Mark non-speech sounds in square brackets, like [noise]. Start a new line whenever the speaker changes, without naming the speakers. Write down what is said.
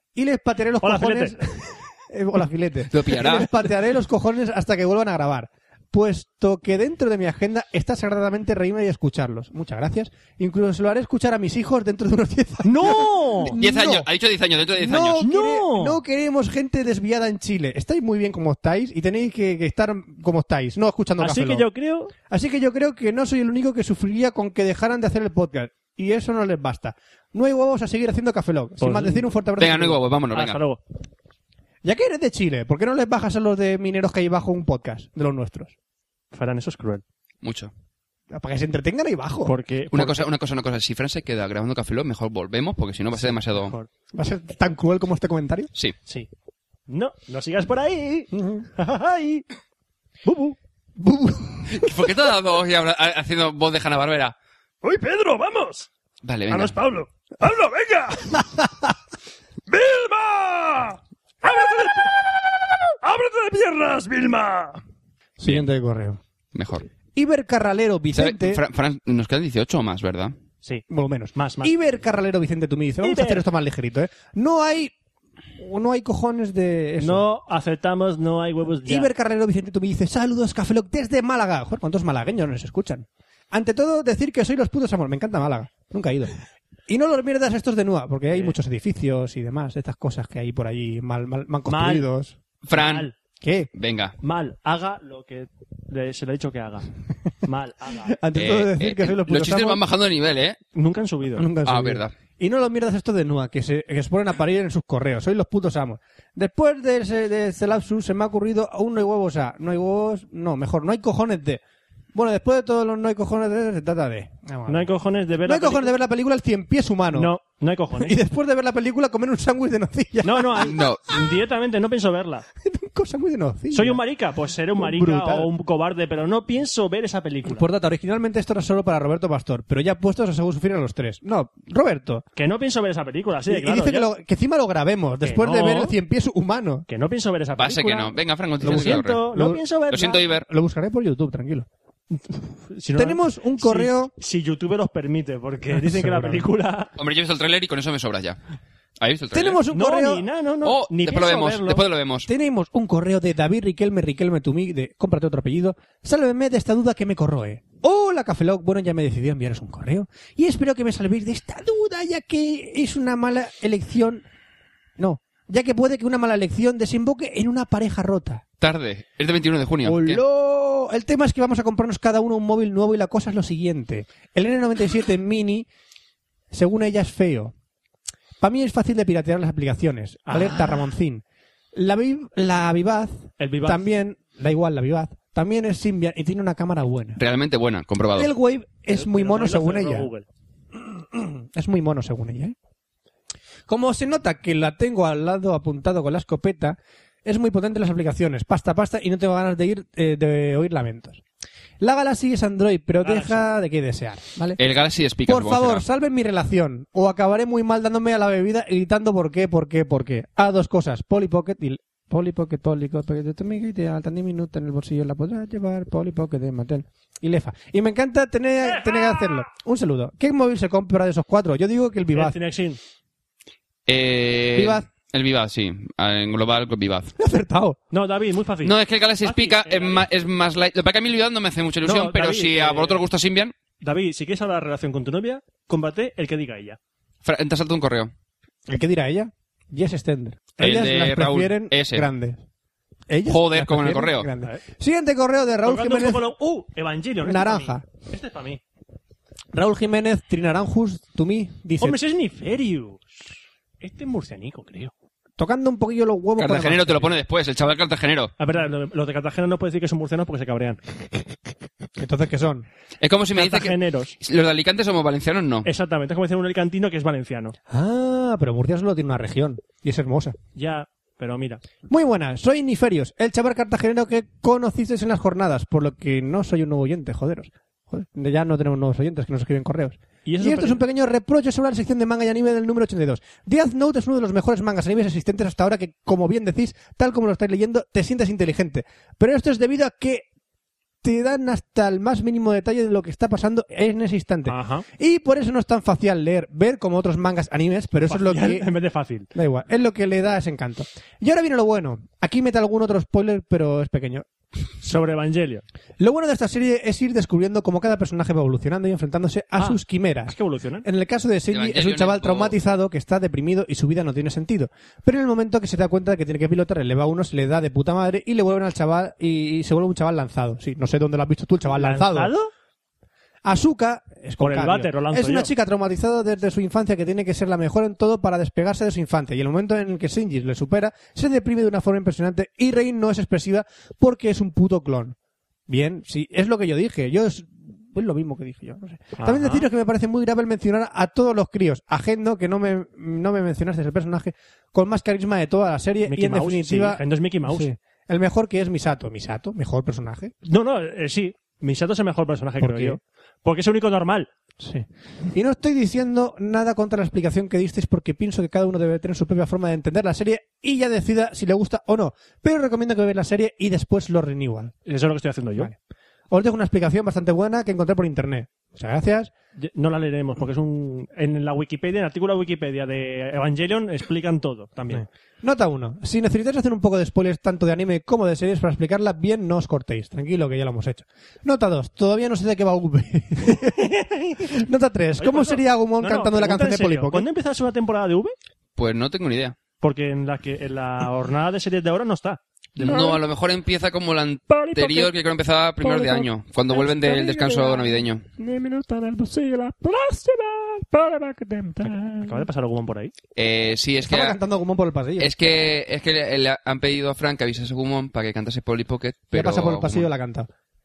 Y les patearé los
Hola,
cojones. [laughs] Eh, Hola, filete.
Lo
Y [laughs]
pillará.
les patearé los cojones hasta que vuelvan a grabar. Puesto que dentro de mi agenda está sagradamente reírme y escucharlos. Muchas gracias. Incluso se lo haré escuchar a mis hijos dentro de unos 10 años.
¡No!
Diez
No.
años. Ha dicho 10 años, dentro de 10
No,
años.
¡No!
quere- no queremos gente desviada en Chile. Estáis muy bien como estáis y tenéis que, que estar como estáis, no
[laughs]
escuchando
Así
Café
que
Lock.
yo creo.
Así que yo creo que no soy el único que sufriría con que dejaran de hacer el podcast. Y eso no les basta. No hay huevos a seguir haciendo Café Lock. Sin
Pues-
más decir, un fuerte abrazo.
Venga, no hay huevos, vámonos,
Ah, Hasta
venga.
luego.
Ya que eres de Chile, ¿por qué no les bajas a los de mineros que hay bajo un podcast de los nuestros?
Farán, eso es cruel.
Mucho.
Para que se entretengan ahí bajo.
Porque.
Una
porque-
cosa, una cosa, una cosa. Si Fran se queda grabando Café Lock, mejor volvemos, porque si no va a ser demasiado.
Mejor.
¿Va a ser tan cruel como este comentario?
Sí. [laughs]
Sí. No, no sigas por ahí. [laughs] Ay. Bubu.
¿Por qué te has dado hoy habla- ha- haciendo voz de Hanna Barbera?
¡Uy, Pedro, vamos!
Vale, venga.
¡Vamos, Ah, Pablo! ¡Pablo,
[laughs]
venga! ¡Vilma! ¡Ábrete de, ábrete de piernas, Vilma!
Siguiente correo.
Mejor.
Iber Carralero
¿Sabes?
Vicente.
Fran, Fran, nos quedan 18 o más, ¿verdad?
Sí.
Por lo menos.
Más, más.
Iber Carralero Vicente Tumí dice, vamos a
Iber.
hacer esto más ligerito, ¿eh? No hay... No hay cojones de eso.
No aceptamos, no hay huevos ya.
Iber Carralero Vicente Tumí dice, saludos, Cafeloc, desde Málaga. Joder, ¿cuántos malagueños nos escuchan? Ante todo, decir que soy los putos amor. Me encanta Málaga. Nunca he ido. Y no los mierdas estos de Nua, porque hay
Eh.
muchos edificios y demás, estas cosas que hay por allí mal, mal,
Mal.
mal construidos.
Fran,
Mal,
¿Qué?
venga.
mal. Haga lo que le- se le ha dicho que haga. Mal, haga.
Ante
Eh,
todo, decir
eh,
que soy los putos
chistes
amos.
van bajando de nivel, ¿eh?
Nunca han subido.
Nunca han
Ah,
subido.
verdad.
Y no los mierdas esto de Nua, que se, que se ponen a parir en sus correos. Sois los putos amos. Después de ese, de ese lapsus se me ha ocurrido aún no hay huevos a. No hay huevos... No, mejor, no hay cojones de... Bueno, después de todos los no hay cojones de... Se trata de... Vamos a
No hay
ver.
cojones de ver
No
la
hay cojones
película.
de ver la película El Cien Pies Humano.
No, no hay
[laughs] Y
cojones.
después de ver la película comer un sándwich de nocilla. [laughs]
No, no, hay-
No.
directamente no pienso verla.
un sándwich de nocilla.
¿Soy un marica? Pues seré un marica
Brutal.
o un cobarde, pero no pienso ver esa película.
Por data, originalmente esto era solo para Roberto Pastor, pero ya puestos os hago sufrir a los tres. No, Roberto.
Que no pienso ver esa película, sí,
y-
de
y
claro.
dice
ya-
que, lo- que encima lo grabemos después de
no.
ver el cien pies humano.
que no pienso ver esa película.
Pase que no. Venga, Fran,
Lo
continúa.
siento, no
Lo-
pienso verla.
Lo siento, Iber.
Lo buscaré por YouTube, tranquilo.
Si no-
Tenemos un
si-
correo- [laughs]
Si, YouTube los permite, porque dicen que la
Seguramente.
película.
Hombre, yo he visto el tráiler y con eso me sobras ya. ¿Habéis visto el tráiler?
Tenemos un
¿Eh? No,
correo.
ni nada, no, no.
Oh,
ni
después lo
pienso
vemos,
verlo.
después lo vemos.
Tenemos un correo de David Riquelme, Riquelme Tumí, de cómprate otro apellido. Sálveme de esta duda que me corroe. Hola, Cafelog. Bueno, ya me decidí a enviaros un correo. Y espero que me salvéis de esta duda, ya que es una mala elección. No, ya que puede que una mala elección desemboque en una pareja rota.
Tarde. Es de 21 de junio.
Oh,
¿Qué?
¡Oló! El tema es que vamos a comprarnos cada uno un móvil nuevo y la cosa es lo siguiente. El N97 Mini, según ella, es feo. Para mí es fácil de piratear las aplicaciones.
Ah.
Alerta, Ramoncín. La, Vi- la Vivaz,
El Vivaz.
también, da igual, la Vivaz, también es Symbian y tiene una cámara buena.
Realmente buena, comprobado.
El Wave es muy
Pero
mono
también lo
según
cerró
ella.
Google.
Es muy mono según ella. ¿eh? Como se nota que la tengo al lado apuntado con la escopeta, es muy potente las aplicaciones. Pasta, pasta y no tengo ganas de ir eh, de oír lamentos. La Galaxy es Android, pero
Galaxy.
deja de que desear, ¿vale?
El Galaxy Speaker.
por favor, salven mi relación o acabaré muy mal dándome a la bebida y gritando por qué, por qué, por qué. A dos cosas, Polly Pocket y Polly Pocket, Polly Pocket de tu amiga ideal, tan diminuta en el bolsillo la podrás llevar, Polly Pocket de Mattel y Lefa. Y me encanta tener, tener que hacerlo. Un saludo. ¿Qué móvil se compra de esos cuatro? Yo digo que el
El
Vivaz.
Cinexin.
Eh,
Vivaz.
El Vivaz, sí. Ah, En global, con Vivaz.
He [laughs] acertado.
No, David, muy fácil.
No, es que el Galaxy
Fácil,
Speaker
eh,
es, ma- es más light. Lo que pasa es que a mí el Vivaz no me hace mucha ilusión,
No,
pero
David,
si a
eh,
vosotros os gusta Symbian,
David, si quieres hablar de relación con tu novia, combate el que diga ella.
fra- te salta un correo.
¿El qué dirá ella? Yes Extender.
El
Ellas
de
las
Raúl,
prefieren
ese.
grandes. Ellas
Joder,
las
como en el
prefieren
correo.
grandes. Siguiente correo de Raúl
Colgando un
Jiménez.
poco lo- ¡Uh! Evangelion. este
Naranja.
es pa' mí. Este es para mí.
Raúl Jiménez Trinaranjus, to me, dice,
Hombre, ese es Niferius. Este es murcianico, creo.
tocando un poquillo los huevos. con la
Cartagenero te lo pone después, el chaval cartagenero.
Ah, verdad, lo- los de Cartagena no puedo decir que son murcianos porque se cabrean.
Entonces, ¿qué son?
Es como si [laughs] me dices que
Cartageneros.
los de Alicante somos valencianos, no.
Exactamente, es como decir un alicantino que es valenciano.
Ah, pero Murcia solo tiene una región y es hermosa.
Ya, pero mira.
Muy buenas, soy Niferios, el chaval cartagenero que conocisteis en las jornadas, por lo que no soy un nuevo oyente, joderos. Joder, ya no tenemos nuevos oyentes que nos escriben correos.
Y
Y,
eso es un
esto es un pequeño reproche sobre la sección de manga y anime del número 82. Death Note es uno de los mejores mangas y animes existentes hasta ahora que, como bien decís, tal como lo estáis leyendo, te sientes inteligente. Pero esto es debido a que te dan hasta el más mínimo detalle de lo que está pasando en ese instante.
Ajá.
Y por eso no es tan fácil leer, ver como otros mangas animes, pero eso es lo que...
En vez de fácil.
Da igual, es lo que le da ese encanto. Y ahora viene lo bueno. Aquí mete algún otro spoiler, pero es pequeño.
Sobre Evangelion.
Lo bueno de esta serie es ir descubriendo cómo cada personaje va evolucionando y enfrentándose a
Ah,
sus quimeras.
Es que evolucionan.
En el caso de Seiji es un
Evangelion
chaval
es todo-
traumatizado que está deprimido y su vida no tiene sentido. Pero en el momento que se da cuenta de que tiene que pilotar, eleva a uno, se le da de puta madre y le vuelven al chaval y, y se vuelve un chaval lanzado. Sí, no sé dónde lo has visto tú, el chaval lanzado. Asuka es, con
Por el
cambio.
váter lo lanzo
es una
yo.
chica traumatizada desde su infancia que tiene que ser la mejor en todo para despegarse de su infancia. Y el momento en el que Shinji le supera, se deprime de una forma impresionante y Rei no es expresiva porque es un puto clon. Bien, sí, es lo que yo dije. Yo es, es lo mismo que dije yo. no sé. También
Ajá.
deciros que me parece muy grave el mencionar a todos los críos. A Gendo, que no me, no me mencionaste el personaje, con más carisma de toda la serie.
Mickey
y en
Mouse,
definitiva,
sí, Gendo es Mickey Mouse.
sí, el mejor que es Misato. Misato, mejor personaje.
No, no, eh, sí. Misato es el mejor personaje,
¿Por
creo
qué?
yo. Porque es el único normal.
Sí. Y no estoy diciendo nada contra la explicación que disteis porque pienso que cada uno debe tener su propia forma de entender la serie y ya decida si le gusta o no. Pero recomiendo que veáis la serie y después lo renewal.
Eso es lo que estoy haciendo yo.
Vale. Os dejo una explicación bastante buena que encontré por internet. Muchas gracias.
Ye- No la leeremos porque es un. En la Wikipedia, en el artículo de Wikipedia de Evangelion explican todo también.
Nota 1. Si necesitáis hacer un poco de spoilers tanto de anime como de series para explicarla bien, no os cortéis. Tranquilo, que ya lo hemos hecho. Nota 2. Todavía no sé de qué va UV. [laughs] Nota 3.
Oye,
¿Cómo
por eso-
sería Agumon
No, no,
cantando la
pregunta
canción
en
de
serio,
Polipo?
¿Cuándo empieza la segunda temporada de V?
Pues no tengo ni idea.
Porque en la que en la jornada de series de ahora no está.
No, a lo mejor empieza como la
Party
anterior,
Pocket.
que creo que empezaba primero de
Party
año,
Ah,
cuando vuelven del descanso navideño.
Acaba de pasar algo por ahí.
Eh, sí, es que,
Estaba cantando Agumon por el pasillo.
es que es que le, le han pedido a Frank que avisase a Gumon para que cantase Polly Pocket,
Ya
pero
pasa por el
Agumon-
pasillo la canta.